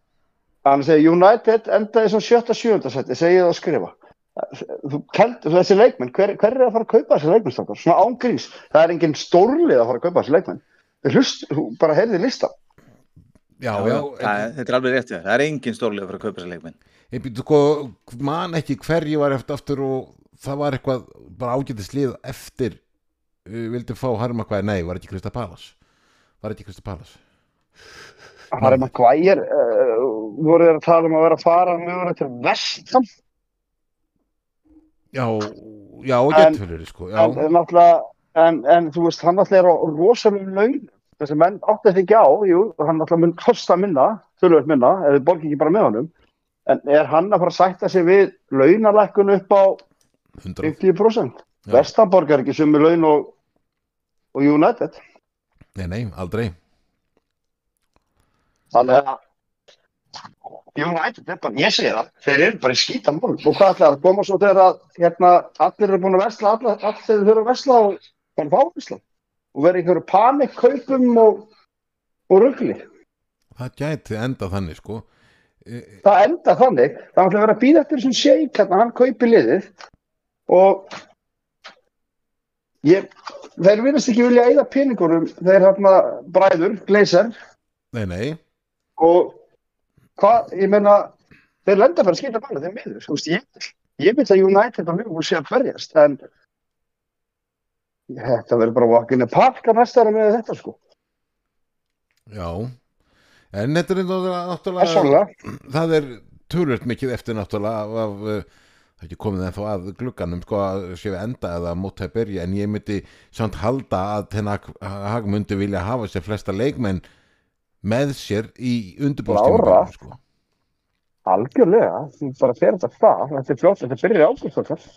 Þannig að United endaði sem sjötta sjöunda seti, segi ég það að skrifa. Þú keld, þessi leikmenn, hver, hver er að fara að kaupa þessi leikmenn stokkar? Svona ángríns, það er engin stórlið að fara að kaupa þessi leikmenn. Þeir Hlust, þú bara heyrði lista. já Já, já, já, það, þetta er alveg rétt hjá þér. það er engin stórlega fyrir að kaupa sér leikmenn ég býttu sko man ekki hverju var eftir aftur og það var eitthvað bara ágætis lið eftir uh, vildi fá Harma hvað nei var ekki Krista Palas var ekki Krista Palas Það er maður gvægir, uh, voru þeir að tala um að vera að fara mögulega til vestam. Já, já, og En- gettfjölur sko, já, En, en, náttúrulega- en, en þú veist, hann náttúrulega er á rosalum laun. Þessi menn átti þetta ekki á, jú, hann náttúrulega mun kosta minna, þurfið minna, ef þið borgi ekki bara með honum. En er hann að fara að sætta sig við launalækkun upp á 100 50%. Já. Vestanborg er ekki sömu laun og, og United. Nei, nei, aldrei Þannig að United er bara, ég segi það, þeir eru bara í skítan mál. Og hvað ætlaði að koma svo þegar að hérna, allir eru búin að vesla, allir, allir þeir þurfa að vesla og bara fá vesla. Og verið einhverju panikkaupum og, og ruggli. Það gæti enda þannig sko e, Það enda þannig, það ætlaði að vera að býða eftir þessum shake, hérna, hann kaupi liðið og ég, þeir virðast ekki vilja eigða peningurum, þeir hérna bræður, gleysar, Nei, nei, og hvað, ég meina þeir lenda fyrir að skita bæla, þeir miður þú veist, ég, ég veit að United og Liverpool sé að verjast, en þetta verður bara vakinu parka næstara með þetta sko já En þetta er náttúrulega náttúrulega- persónulega, Það er tölvöld mikið eftir náttúrulega af, af eh, það er ekki komið ennþá að glugganum sko að séu enda eða móta að byrja en ég myndi samt halda að þennan hagmundi vilja hafa sér flesta leikmenn með sér í Lára. undirbúðstíma sko. algjörlega þú bara fer þetta það, þetta er fljótt þetta byrjar í águst okkar